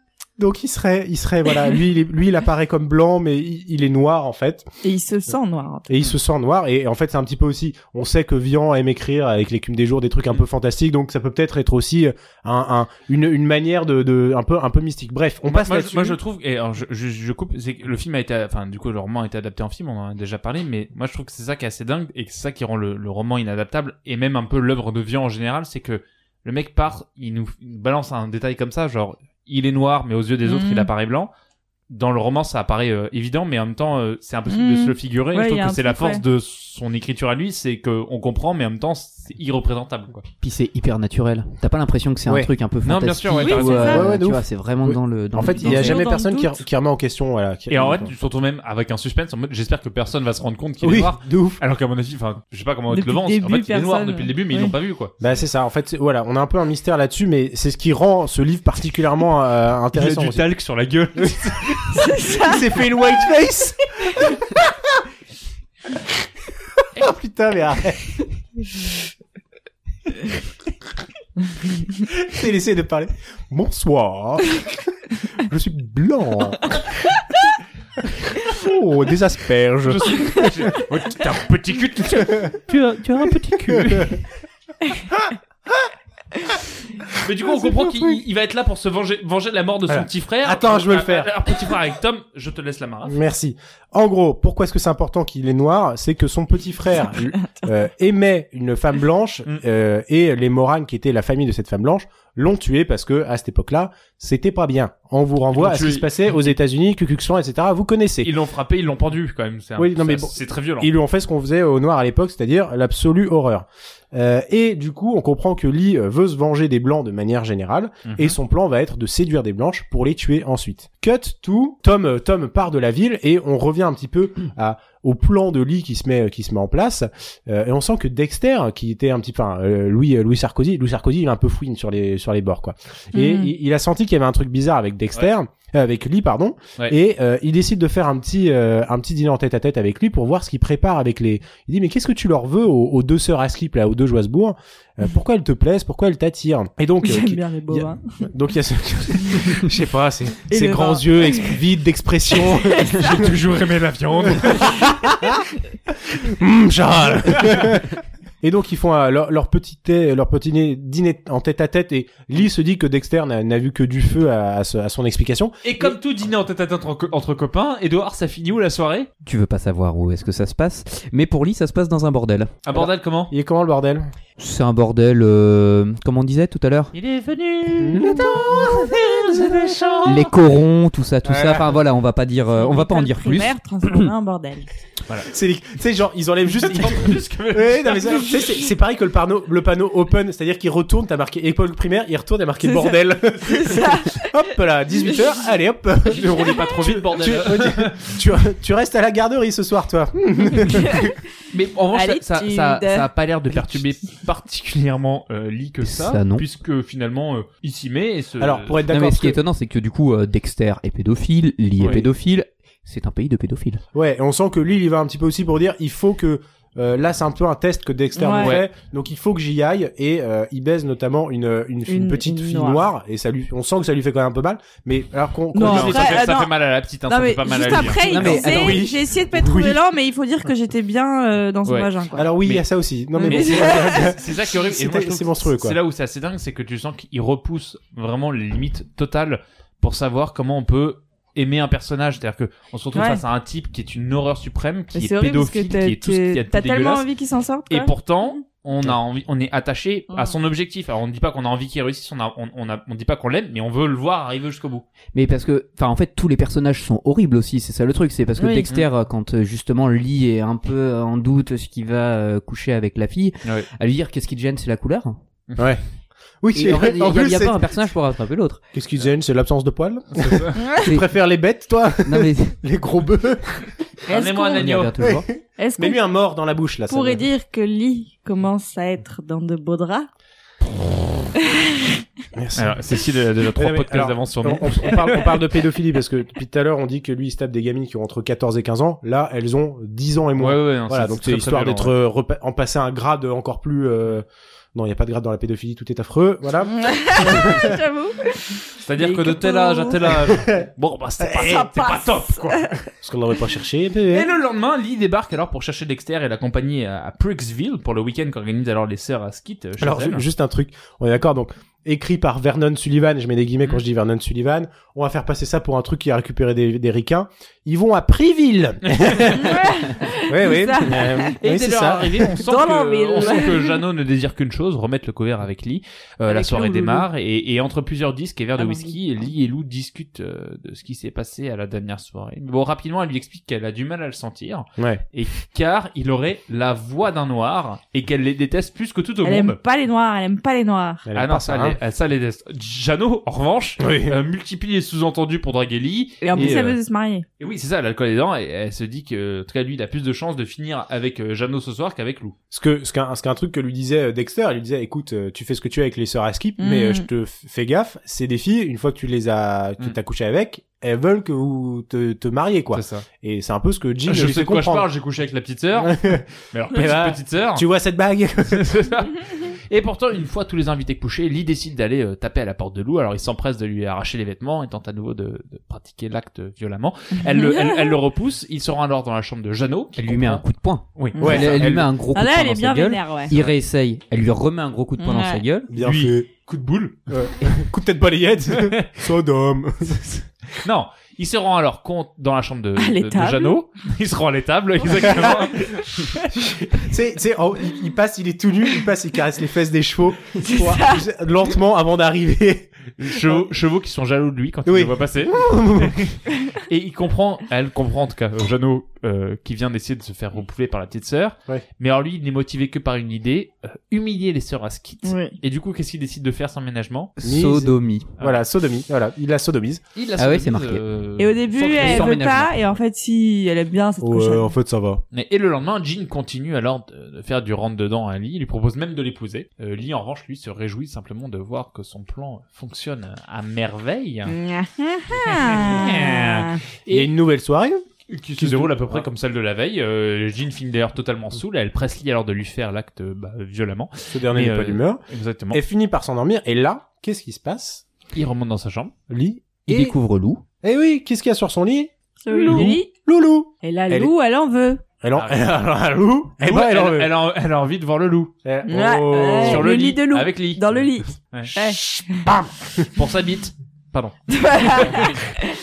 donc il serait, il serait, voilà, lui, il est- lui, il apparaît comme blanc, mais il, il est noir en fait, Et il se sent noir. et Mm. il se sent noir. Et en fait, c'est un petit peu aussi, on sait que Vian aime écrire avec l'écume des jours des Mm. trucs un peu fantastiques, donc ça peut peut-être être aussi un, un- une, une manière de, de, un peu, un peu mystique. Bref, on Moi- passe moi, je- là-dessus. moi, je trouve et alors je, je, je coupe c'est que le film a été enfin du coup le roman a été adapté en film on en a déjà parlé mais moi je trouve que c'est ça qui est assez dingue et que c'est ça qui rend le, le roman inadaptable et même un peu l'œuvre de Vian en général c'est que le mec part il nous il nous balance un détail comme ça genre il est noir mais aux yeux des autres Mhm. il apparaît blanc dans le roman ça apparaît euh, évident mais en même temps euh, c'est impossible de Mhm. se le figurer Et Ouais, je il trouve y a que un c'est la truc, force ouais. de son écriture à lui c'est que on comprend mais en même temps c'est irreprésentable quoi Puis c'est hyper naturel. T'as pas l'impression que c'est Ouais. un truc un peu Non, bien fantastique sûr, ouais, t'as ou, raison. euh, Ouais, ouais, de tu ouf. vois, c'est vraiment Oui. dans le. Dans En fait, il y a dans- jamais dans le personne qui, doute. qui remet en question, voilà. qui- et en fait tu te retrouves même avec un suspense en mode j'espère que personne va se rendre compte qu'il est oui, noir de ouf. Alors qu'à mon avis, enfin, je sais pas comment ils te Depuis le le vendent. En début, fait, il est noir personne. depuis le début, mais ils Oui. l'ont pas vu, quoi. Bah c'est ça. En fait, c'est- voilà, on a un peu un mystère là-dessus, mais c'est ce qui rend ce livre particulièrement euh, Il a intéressant. du aussi. talc sur la gueule. Il s'est fait le white face. oh putain, mais arrête. T'es laissé de parler. Bonsoir. Je suis blanc. Oh, des asperges. Je suis. je- Oh, T'as un petit cul. Tu tu as, tu as un petit cul. Mais du coup, on comprend qu'il il va être là pour se venger, venger de la mort de son Voilà. petit frère. Attends, je veux le Un- faire. Un, un petit frère avec Tom, je te laisse la main. Merci. En gros, pourquoi est-ce que c'est important qu'il est noir C'est que son petit frère euh, aimait une femme blanche Mm. euh, et les Moran, qui étaient la famille de cette femme blanche, l'ont tué parce que à cette époque-là, c'était pas bien. On vous renvoie l'ont à ce tué. qui se passait aux États-Unis, Ku Klux Klan, etc. Vous connaissez. Ils l'ont frappé, ils l'ont pendu, quand même. C'est un- Oui, non, mais c'est- bon. c'est très violent. Ils lui ont fait ce qu'on faisait aux Noirs à l'époque, c'est-à-dire l'absolue horreur. Euh, et du coup, on comprend que Lee euh, veut se venger des Blancs de manière générale, Mhm. et son plan va être de séduire des Blanches pour les tuer ensuite. Cut tout, Tom, euh, Tom part de la ville, et on revient un petit peu à, au plan de Lee qui se met, qui se met en place, Euh, et on sent que Dexter, qui était un petit peu, enfin, euh, Louis, euh, Louis Sarkozy, Louis Sarkozy, il est un peu fouine sur les, sur les bords, quoi. Et Mhm. il, il a senti qu'il y avait un truc bizarre avec Dexter, euh, avec Lee, pardon, Ouais. et euh, il décide de faire un petit euh, un petit dîner en tête à tête avec lui pour voir ce qu'il prépare avec les. Il dit mais qu'est-ce que tu leur veux aux, aux deux sœurs à skip là, aux deux Joisebourg Euh, Pourquoi elles te plaisent Pourquoi elles t'attirent Et donc euh, J'aime qui- bien les hein. il y a- bovins. donc il y a ce... je sais pas, c'est Et ces le grands vin. yeux ex- vides d'expression. J'ai toujours aimé la viande. Hum, Charles Et donc ils font euh, leur, leur petit thé- leur petit dîner- dîner en tête à tête et Lee se dit que Dexter n'a n'a vu que du feu à, à ce- à son explication. Et comme tout dîner en tête à tête entre, entre copains, Edouard, ça finit où la soirée Tu veux pas savoir où est-ce que ça se passe, mais pour Lee, ça se passe dans un bordel. Un bordel comment Il est comment le bordel C'est un bordel, euh, comme on disait tout à l'heure. Il est venu le temps des méchants. Les corons, tout ça, tout ça. Voilà. Enfin voilà, on va pas dire, euh, on va pas en dire plus. Primaire transformé en bordel. C'est les- tu sais genre ils enlèvent juste ils- plus que... Ouais, non, mais ça- tu sais, c'est c'est pareil que le panneau, le panneau open, c'est-à-dire qu'il retourne, t'as marqué école primaire, il retourne, t'as marqué C'est ça. bordel. C'est ça. hop là, 18h, allez hop. Ne roulez pas trop vite, bordel. Tu, tu, tu restes à la garderie ce soir, toi. Euh, Mais en revanche, ça, ça, Habitude. ça, ça a pas l'air de perturber particulièrement euh, Lee que ça, Ça, non. puisque finalement, euh, il s'y met et se... Alors, pour être Non, d'accord, mais ce parce qui est que- étonnant, c'est que du coup, euh, Dexter est pédophile, Lee est Oui. pédophile. C'est un pays de pédophiles. ouais, on sent que lui, il y va un petit peu aussi pour dire, il faut que euh, là, c'est un peu un test que Dexter Ouais. nous fait, donc il faut que j'y aille et euh, il baise notamment une, une, une Une- petite une fille noire. noire. et ça lui, on sent que ça lui fait quand même un peu mal. Mais alors qu'on, qu'on Non, Non, dise ça, les- après, fait, euh, ça non. fait mal à la petite, hein, Non ça fait mais pas mal à juste lui. hein. après, il Non, mais disait, attends, oui. j'ai essayé de pas être trop Oui. violent, mais il faut dire que j'étais bien euh, dans son Ouais. vagin quoi. alors oui, il y hein. a Mais- ça aussi. Non mais, Mais- bon, c'est- C'est- c'est ça qui est horrible. Et C'est- moi, je trouve c'est que monstrueux, quoi. C'est là où c'est assez dingue, c'est que tu sens qu'il repousse vraiment les limites totales pour savoir comment on peut aimer un personnage. C'est-à-dire que on se retrouve Ouais. face à un type qui est une horreur suprême, qui Mais est, c'est horrible parce que pédophile, qui t'as- est tout ce qu'il y a t'es- de t'as plus tellement dégueulasse. envie qu'il s'en sorte. hein. Et quoi. pourtant, on a envie, on est attaché à Mm. son objectif. Alors on ne dit pas qu'on a envie qu'il réussisse, on, a, on, on, a- on dit pas qu'on l'aime, mais on veut le voir arriver jusqu'au bout. Mais parce que, enfin, en fait, tous les personnages sont horribles aussi, c'est ça le truc. C'est parce que Oui. Mm. Dexter, euh, quand euh, justement Lee est un peu euh, en doute ce qu'il va euh, coucher avec la fille, Ouais. à lui dire qu'est-ce qui te gêne, c'est la couleur. oui, Et en fait, Il n'y en a, plus, il y a c'est- pas un personnage pour rattraper l'autre. Qu'est-ce qui te gêne C'est l'absence de poils Tu C'est- préfères les bêtes, toi Non mais Les gros bœufs Est-ce Ramenez-moi un qu'on- on y agneau. revient toujours. Est-ce Mais qu'on lui, un mort dans la bouche, ah, là. ça pourrait me- dire que Lee commence à être dans de beaux draps Merci. Alors, Cécile a déjà trois Mais, mais, podcasts alors, d'avance sur on, nous. on- on parle, on parle de pédophilie parce que depuis tout à l'heure on dit que lui il se tape des gamines qui ont entre 14 et 15 ans. Là elles ont 10 ans et moins. ouais, non, voilà donc c'est très, histoire très violent, d'être euh, repa- en passer un grade encore plus. euh, Non il y a pas de grade dans la pédophilie tout est affreux. Voilà. J'avoue. Eh, ouais. C'est-à-dire Mais que de que tel âge à pour- tel âge. Bon, bah, c'est pas Eh, ça, c'est pas top, quoi. Parce qu'on l'aurait pas cherché. Et bébé. le lendemain, Lee débarque alors pour chercher Dexter et l'accompagner à à Pricksville pour le week-end qu'organisent alors les sœurs à Skit. euh, chez Alors elles. ju- juste un truc. On est d'accord donc. Écrit par Vernon Sullivan, je mets des guillemets quand je dis Vernon Sullivan. On va faire passer ça pour un truc qui a récupéré des, des ricains. Ils vont à Priville. oui, oui. ça. Euh, Et dès oui, c'est leur ça. arrivée, on sent, Dans que, l'enville. on sent que Jeannot ne désire qu'une chose, remettre le couvert avec Lee. Euh, la Avec soirée Lou, Lou, démarre et, et entre plusieurs disques et verres de Ah, whisky, Lee et Lou discutent euh, de ce qui s'est passé à la dernière soirée. Mais Bon, rapidement, elle lui explique qu'elle a du mal à le sentir, Ouais. et car il aurait la voix d'un noir et qu'elle les déteste plus que tout au Elle monde. aime pas les noirs, elle aime pas les noirs. Elle ah aime non, pas ça, hein. les, ça les déteste. Jeannot, en revanche, Oui. euh, multiplie les sous-entendus pour draguer Lee. Et en plus, elle euh, veut se marier. et oui, c'est ça, l'alcool est dedans, et elle se dit que, en tout cas, lui, il a plus de chances de finir avec euh, Jeannot ce soir qu'avec Lou. Ce que ce qu'un ce qu'un truc que lui disait euh, Dexter, il lui disait écoute, euh, tu fais ce que tu as avec les sœurs à skip, Mm. mais euh, je te f- fais gaffe, c'est des filles, une fois que tu les as que Mm. t'as couché avec, elles veulent que vous te, te mariez quoi. C'est ça. Ah, Et c'est un peu ce que Jim je lui sais fait de quoi je comprendre. parle, j'ai couché avec la petite sœur. Mais alors, petite, bah, petite sœur. tu vois cette bague C'est ça. Et pourtant, une fois tous les invités couchés, Lee décide d'aller euh, taper à la porte de Lou. Alors, il s'empresse de lui arracher les vêtements et tente à nouveau de, de pratiquer l'acte violemment. Elle le, elle, elle le repousse. Il se rend alors dans la chambre de Jeannot. qui Elle lui met un comprend- coup de poing. Oui. Ouais, elle, elle lui met un gros coup Ah de là, poing elle dans est bien sa gueule. vénère, ouais. Il réessaye. Elle lui remet un gros coup de poing dans Ouais. sa gueule. Bien Lui. fait. coup de boule. Coupe peut-être pas les yettes. Sodome. Non, il se rend alors compte dans la chambre de, À de, de l'étable. Jeannot. Il se rend à l'étable, exactement. c'est c'est oh, il, il passe, il est tout nu, il passe, il caresse les fesses des chevaux pour- lentement avant d'arriver. chevaux, chevaux qui sont jaloux de lui quand il Oui. les voit passer. et il comprend, elle comprend en tout cas, euh, Jeannot, euh, qui vient d'essayer de se faire repouler par la petite sœur. Ouais. Mais alors lui, il n'est motivé que par une idée, euh, humilier les sœurs à Skit. Oui. Et du coup, qu'est-ce qu'il décide de faire sans ménagement Mise. Sodomie. Ah. Voilà, sodomie. Voilà, il la sodomise. Il la Ah ouais, sodomise, c'est marqué. euh, Et au début, sans que- elle elle sans veut veut pas, pas, et en fait, si, elle aime bien cette cochonne. fait ça va. Mais- Et le lendemain, Jean continue alors de de faire du rentre-dedans à Lee. Il lui propose même de l'épouser. Euh, Lee, en revanche, lui, se réjouit simplement de voir que son plan fonctionne à merveille. Il y a une nouvelle soirée. qui se déroule à peu près comme celle de la veille. Euh, Jean finit d'ailleurs totalement saoul. Elle presse Lee alors de lui faire l'acte bah, violemment. Ce dernier Mais, n'est pas euh, d'humeur. Exactement. Elle finit par s'endormir. Et là, qu'est-ce qui se passe Il remonte dans sa chambre. Lit. Il Et- découvre Lou. Eh oui, qu'est-ce qu'il y a sur son lit Lou. Loulou. Et là, Elle Lou, elle en veut. Elle en, Ah oui. elle en a un loup. Eh Lou, ben, elle, elle en veut. elle a, elle a envie de voir le loup. Elle- Ouais, Oh. ouais. Sur le le, lit de loup. Avec Lee. Dans le lit. Ouais. Ouais. Pour sa bite. Pardon.